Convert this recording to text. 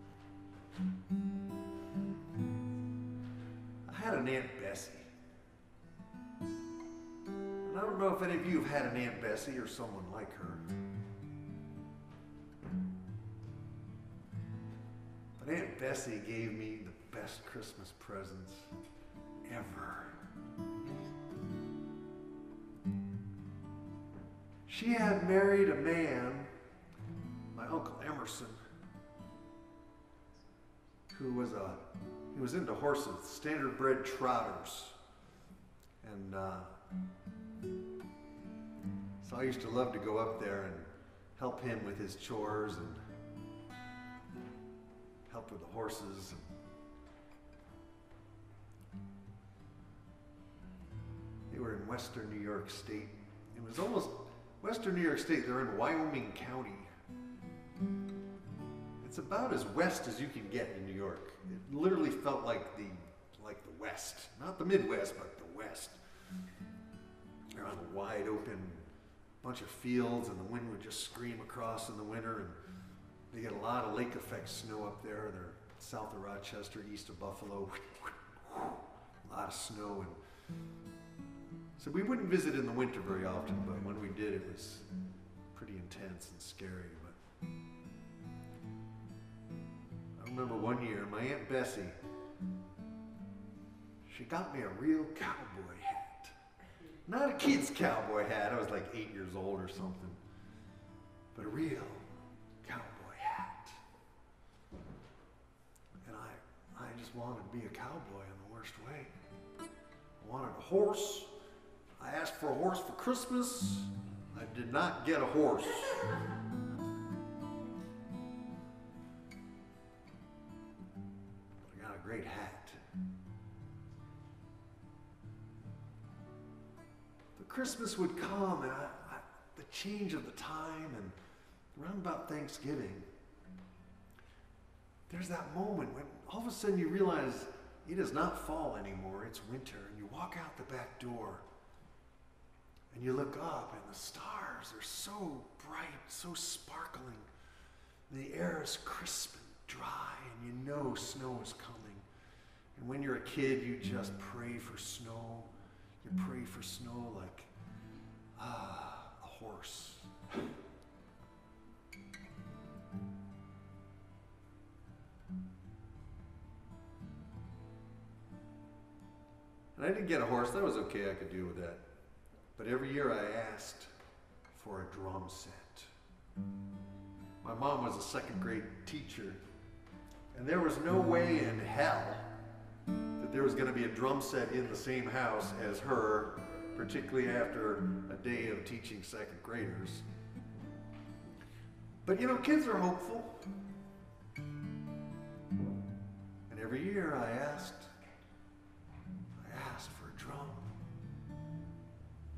an Aunt Bessie. And I don't know if any of you have had an Aunt Bessie or someone like her. But Aunt Bessie gave me the best Christmas presents ever. She had married a man, my Uncle Emerson, who was a he was into horses, standard bred trotters. And uh, so I used to love to go up there and help him with his chores and help with the horses. They were in western New York State. It was almost western New York State. They're in Wyoming County. It's about as west as you can get in New York. It literally felt like the like the West, not the Midwest, but the West. They're on a wide open bunch of fields, and the wind would just scream across in the winter. And they get a lot of lake effect snow up there. They're south of Rochester, east of Buffalo. A lot of snow, and so we wouldn't visit in the winter very often. But when we did, it was pretty intense and scary. Remember one year, my Aunt Bessie, she got me a real cowboy hat. Not a kid's cowboy hat, I was like eight years old or something, but a real cowboy hat. And I, I just wanted to be a cowboy in the worst way. I wanted a horse. I asked for a horse for Christmas. I did not get a horse. Christmas would come and I, I, the change of the time and around about Thanksgiving, there's that moment when all of a sudden you realize it is not fall anymore, it's winter, and you walk out the back door and you look up and the stars are so bright, so sparkling. The air is crisp and dry, and you know snow is coming. And when you're a kid, you just pray for snow. You pray for snow like, ah, a horse. And I didn't get a horse. That was okay. I could deal with that. But every year I asked for a drum set. My mom was a second grade teacher, and there was no way in hell that there was going to be a drum set in the same house as her, particularly after a day of teaching second graders. But you know, kids are hopeful. And every year I asked, I asked for a drum.